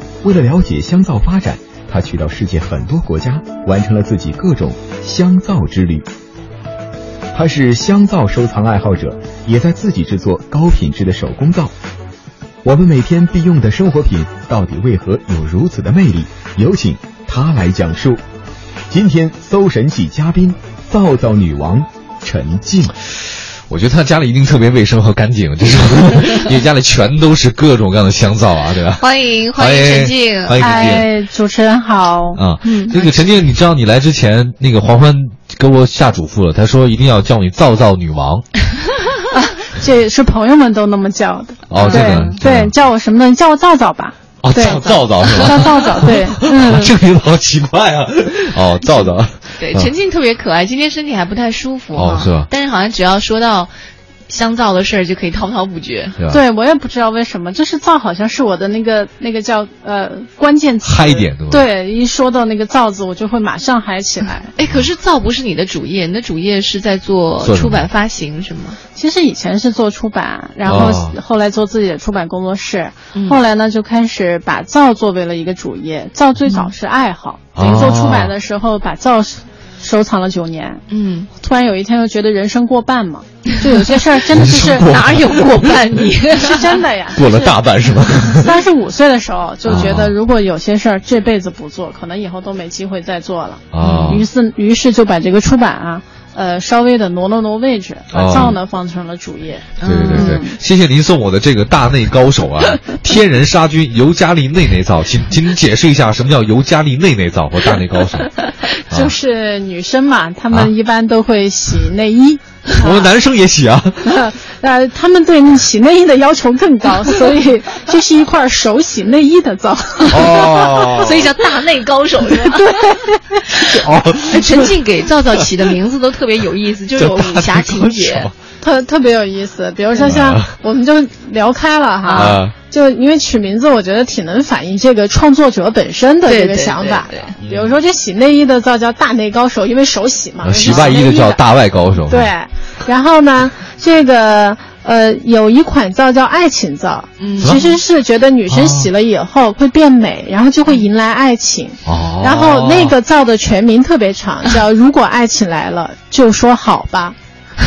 为了了解香皂发展，他去到世界很多国家，完成了自己各种香皂之旅。他是香皂收藏爱好者，也在自己制作高品质的手工皂。我们每天必用的生活品到底为何有如此的魅力？有请他来讲述。今天搜神记嘉宾，皂皂女王陈静。我觉得他家里一定特别卫生和干净， 就是因为家里全都是各种各样的香皂啊，对吧？欢迎欢迎陈静，欢迎陈静。哎，主持人好。啊，嗯这个陈静，你知道你来之前，那个黄欢给我下嘱咐了，他说一定要叫你皂皂女王。这是朋友们都那么叫的。哦，这个对对，，叫我什么呢？你叫我皂皂吧。 哦，对叫皂皂是吧？，叫 皂皂，对，嗯 哦这个好奇怪啊。哦，皂皂，对，啊陈静特别可爱，今天身体还不太舒服哦哈是吧但是好像只要说到香皂的事儿，就可以滔滔不绝。对吧？对我也不知道为什么，就是皂好像是我的那个那个叫呃关键词。嗨点对吧对，一说到那个皂字，我就会马上嗨起嗯来。哎，可是皂不是你的主业，你的主业是在做做什么出版发行，是吗？其实以前是做出版，然后哦后来做自己的出版工作室，嗯后来呢就开始把皂作为了一个主业。皂最嗯早是爱好，等哦于做出版的时候把皂收收藏了九年。嗯，突然有一天又觉得人生过半 嘛，就有些事儿真的就是人生过哪有过 半你？是真的呀。过了大半是吧？三十五岁的时候就觉啊得，如果有些事儿这辈子不做，可能以后都没机会再做了。啊于是于是就把这个出版啊，呃，稍微的挪了挪位置，把哦皂呢放成了主业。对对对对嗯，谢谢您送我的这个大内高手啊，天人杀菌尤加利内内皂，请请解释一下什么叫尤加利内内皂或大内高手？就是女生嘛，她哦啊们一般都会洗内衣。 我们男生也洗啊，呃，他们对那洗内衣的要求更高，所以这是一块手洗内衣的皂。 哦，所以叫大内高手是 吧？ 哦，哎陈静给皂皂起的名字都特别有 意思，就有武侠情节。 特特别有意思。比如说像啊我们就聊开了哈，啊就因为取名字，我觉得挺能反映这个创作者本身的这对对个想法对的。比如说这洗内衣的皂叫大内高手，因为手洗嘛，洗外衣的叫大外高手，对，然后呢，这个呃，有一款皂叫爱情皂，嗯其实是觉得女生洗了以后会变美，然后就会迎来爱情。哦，然后那个皂的全名特别长， 叫“如果爱情来了，就说好吧”。